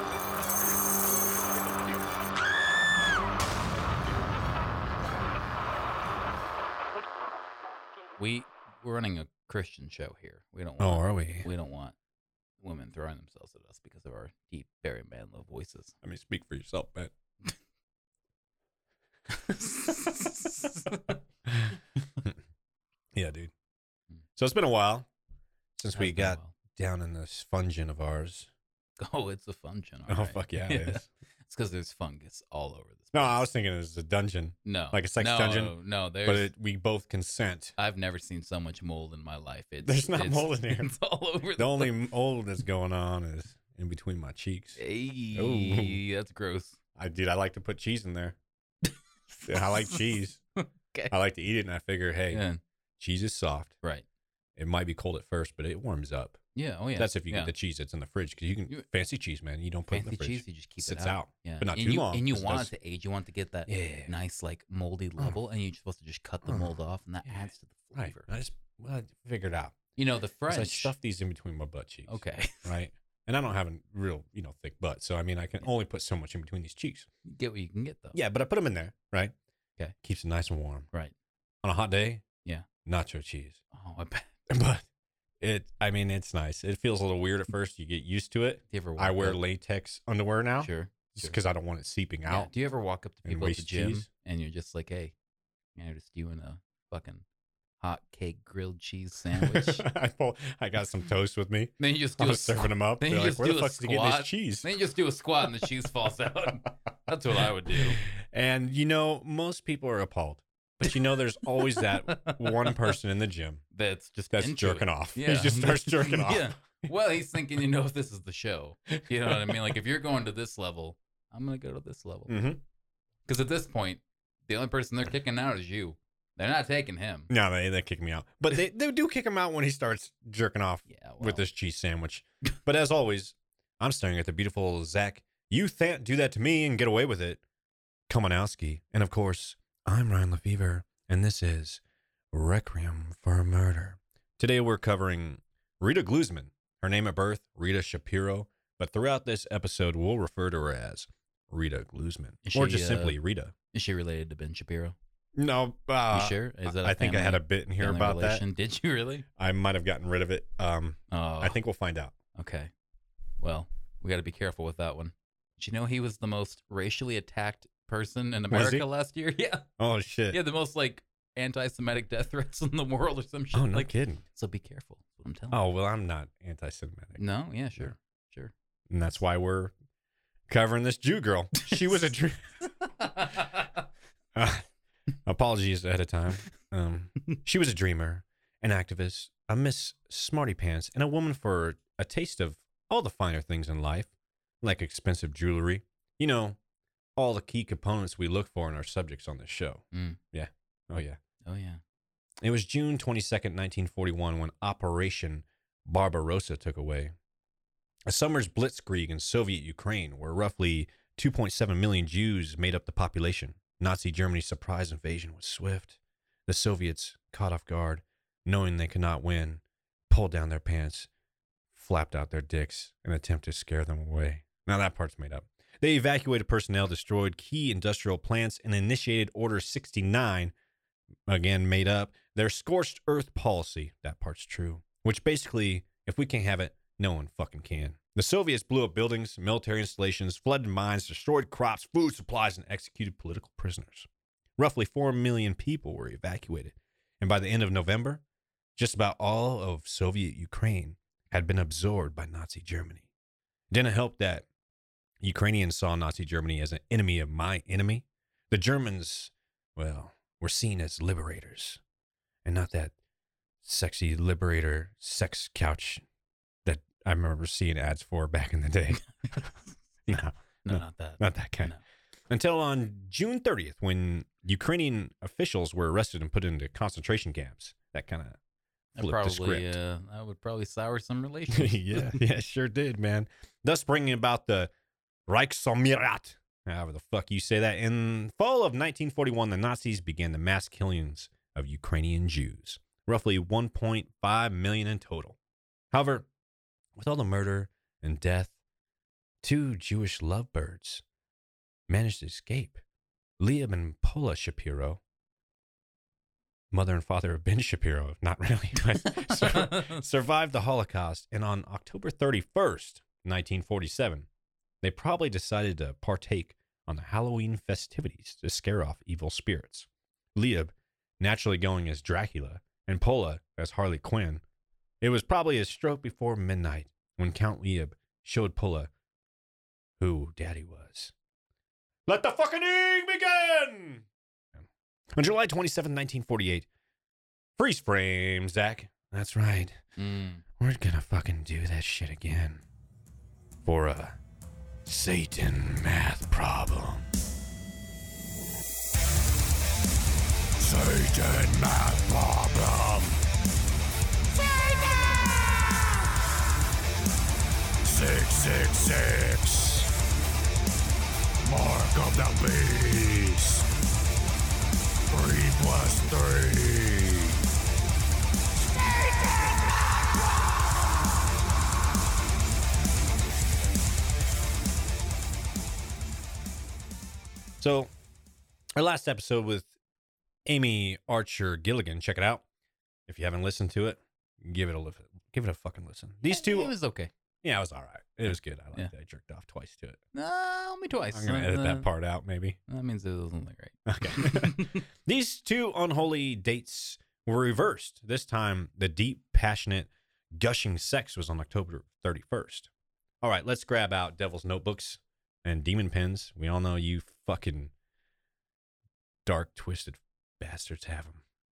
we're running a Christian show here. We don't. Oh, Want, are we? We don't want women throwing themselves at us because of our deep, very man low voices. I mean, speak for yourself, man. yeah, dude. So it's been a while since we Has been a got while. down in this fungin of ours. Oh, it's a function. oh, fuck yeah, it is. It's because there's fungus all over this. No, I was thinking it was a dungeon, No, like a sex no, dungeon, No, there's. but it, we both consent. I've never seen so much mold in my life. It's, There's not it's- mold in here. It's all over. The only mold that's going on is in between my cheeks. Hey, that's gross. I dude, I like to put cheese in there. Yeah, I like cheese. Okay. I like to eat it, and I figure, hey, Yeah, cheese is soft. right. It might be cold at first, but it warms up. Yeah. Oh yeah. That's if you Yeah. get the cheese that's in the fridge because you can You- fancy cheese, man. You don't put it in fancy the fridge. cheese. You just keep sits it out. out. Yeah. but not and too you, long, And you 'cause it want does- it to age. You want it to get that Yeah. nice like moldy level, and you're supposed to just cut the Mm. mold off, and that Yeah. adds to the Right. flavor. I just well, I figured out. You know the 'Cause French. I stuffed these in between my butt cheeks. okay. Right. And I don't have a real, you know, thick butt, so I mean, I can only put so much in between these cheeks. You get what you can get though. Yeah, but I put them in there. Right. Okay. Keeps it nice and warm. Right. On a hot day. Yeah. Nacho cheese. Oh, I bet. but it i mean it's nice it feels a little weird at first you get used to it Do you ever? Walk i wear up? latex underwear now just 'cause Sure. sure. because i don't want it seeping Yeah, out Do you ever walk up to and people at the waste gym cheese. and you're just like, hey, I noticed you in a fucking hot cake grilled cheese sandwich. I, pull, I got some toast with me then you just i do a was squ- serving them up then they're you like just where the do a fuck did you get squat, this cheese Then you just do a squat and the cheese falls out. That's what I would do. and you know most people are appalled but you know there's always that one person in the gym that's just that's into jerking it. off Yeah. he just starts jerking off Yeah. Well, he's thinking, you know, if this is the show, you know what I mean? Like, if you're going to this level, I'm going to go to this level. hmm Because at this point, the only person they're kicking out is you. They're not taking him. no they, they kick me out but they, they do kick him out when he starts jerking off Yeah. with well, this cheese sandwich. But as always, I'm staring at the beautiful Zach. You can't do that to me and get away with it. Komanowski. And of course, I'm Ryan Lefevre, and this is Requiem for a Murder. Today we're covering Rita Glusman, her name at birth, Rita Shapiro. But throughout this episode, we'll refer to her as Rita Glusman, Is or she, just uh, simply Rita. Is she related to Ben Shapiro? No, You uh, sure? Is that a I think I had a bit in here family about relation? Did you really? that. I might have gotten rid of it. Um, Oh, I think we'll find out. Okay. Well, we got to be careful with that one. Did you know he was the most racially attacked person in he? America last year? Yeah. Oh shit! Yeah, the most like anti-Semitic death threats in the world or some shit. oh no, like, kidding. so be careful. That's what I'm telling. Oh well, I'm not anti-Semitic, you. No. Yeah. Sure. Sure. and that's why we're covering this Jew girl. She was a Jew. apologies ahead of time. Um, she was a dreamer, an activist, a Miss Smarty Pants, and a woman for a taste of all the finer things in life, like expensive jewelry. You know, all the key components we look for in our subjects on this show. Mm. Yeah. Oh yeah. oh yeah. It was June 22nd, 1941, when Operation Barbarossa took away. A summer's blitzkrieg in Soviet Ukraine, where roughly 2.7 million Jews made up the population. Nazi Germany's surprise invasion was swift. The Soviets, caught off guard, knowing they could not win, pulled down their pants, flapped out their dicks, and attempted to scare them away. Now that part's made up. They evacuated personnel, destroyed key industrial plants, and initiated Order 69, again made up their scorched earth policy that part's true which basically if we can't have it no one fucking can the soviets blew up buildings military installations flooded mines destroyed crops food supplies and executed political prisoners roughly 4 million people were evacuated and by the end of november just about all of soviet ukraine had been absorbed by nazi germany didn't help that ukrainians saw nazi germany as an enemy of my enemy the germans well were seen as liberators and not that sexy liberator sex couch that I remember seeing ads for back in the day. no, No, No. not that. not that kind. No. Until on June 30th, when Ukrainian officials were arrested and put into concentration camps. That kind of That Flip the probably. script. Uh, that would probably sour some relations. yeah, yeah, sure did, man. Thus bringing about the Reichsmeirat, however the fuck you say that. In fall of 1941, the Nazis began the mass killings of Ukrainian Jews, roughly 1.5 million in total. However, with all the murder and death, two Jewish lovebirds managed to escape. Leah and Paula Shapiro mother and father of Ben Shapiro, not really, but sur- survived the Holocaust. And on October 31st, 1947, they probably decided to partake on the Halloween festivities to scare off evil spirits. Leib naturally going as Dracula and Pola as Harley Quinn. It was probably a stroke before midnight when Count Leib showed Pola who daddy was. Let the fucking begin! On July 27, 1948, freeze frame, Zach. That's right. Mm. We're gonna fucking do that shit again. For a Satan math problem. Satan math problem. Six six six. Mark of the beast. Three plus three. So, our last episode with Amy Archer Gilligan. Check it out. If you haven't listened to it, give it a listen. Give it a fucking listen. These It two, was okay. yeah, it was all right. It was good. I liked Yeah. it. I jerked off twice to it. No, only twice. I'm gonna edit Uh, that part out, maybe. That means it doesn't look right. Okay. These two unholy dates were reversed. This time, the deep, passionate, gushing sex was on October 31st. All right, let's grab out Devil's Notebooks and Demon Pens. We all know you fucking dark, twisted bastards have them.